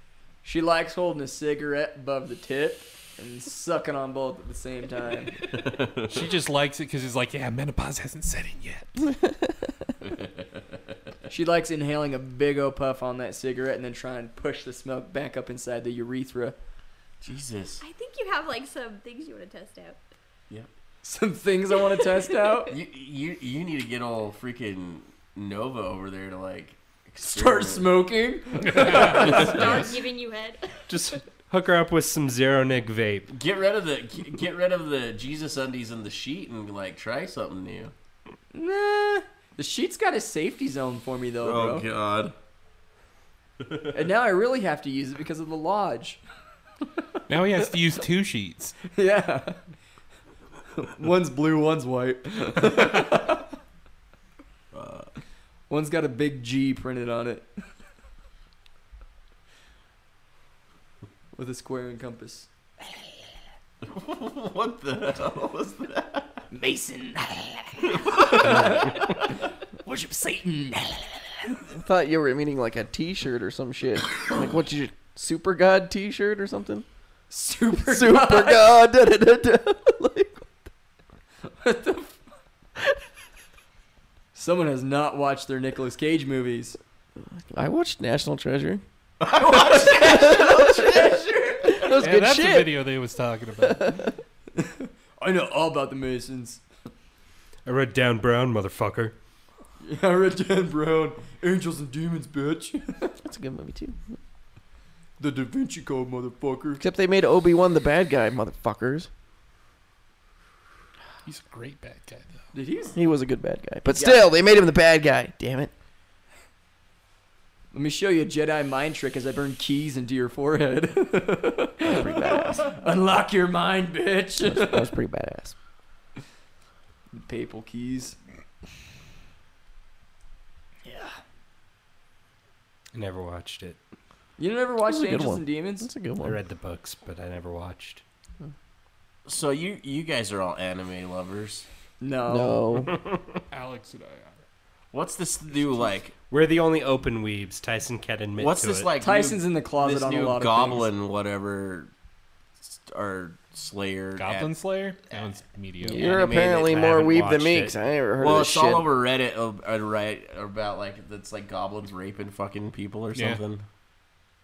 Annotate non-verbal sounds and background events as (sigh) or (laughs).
She likes holding a cigarette above the tip and sucking on both at the same (laughs) time. She just likes it because it's like, yeah, menopause hasn't set in yet. She likes inhaling a big o puff on that cigarette and then trying to push the smoke back up inside the urethra. Jesus. I think you have like some things you want to test out. Some things I want to test (laughs) out. You you you need to get all freaking Nova over there to like Start experiment. smoking. Start giving you head. Just hook her up with some Zero Nick vape. Get rid of the get- get rid of the Jesus undies and the sheet and like try something new. Nah. The sheet's got a safety zone for me Oh, though, bro. God. And now I really have to use it because of the lodge. Now he has to use two sheets. (laughs) Yeah. (laughs) one's blue, one's (laughs) white. Uh, one's got a big G printed on it. (laughs) With a square and compass. (laughs) What the hell was that? (laughs) Mason. Worship Satan. I thought you were meaning like a T-shirt or some shit. Like what you super god T-shirt or something. Super. Super god. (laughs) Da, da, da, da. Like, Someone has not watched their Nicolas Cage movies. I watched National Treasure. I watched National Treasure. that was Yeah, good that's shit. the video they was talking about. (laughs) I know all about the Masons. I wrote down Brown, motherfucker. Yeah, (laughs) I read Dan Brown. Angels and demons, bitch. That's a good movie too. The Da Vinci Code, motherfucker. Except they made Obi Wan the bad guy, motherfuckers. He's a great bad guy, though. Did he? He was a good bad guy, but Yeah. still, they made him the bad guy. Damn it! Let me show you a Jedi mind trick as I burn keys into your forehead. (laughs) That was pretty (laughs) badass. Unlock your mind, bitch. That was pretty badass. Papal keys. Yeah. I never watched it. You never This watched is a good Angels one. and Demons? That's a good I one. read the books, but I never watched. So you you guys are all anime lovers. No. No, Alex and I uh, are. What's this new like? We're the only open weebs. Tyson can't admit What's to this it. like? Tyson's in the new, closet this on a new lot goblin whatever st- or slayer Goblin Slayer? Sounds mediocre. you're Anime that apparently I more haven't weeb than watched me it. 'cause I never heard well, of it's this all shit. over Reddit of, uh, right about like that's like goblins raping fucking people or Yeah. something. of things.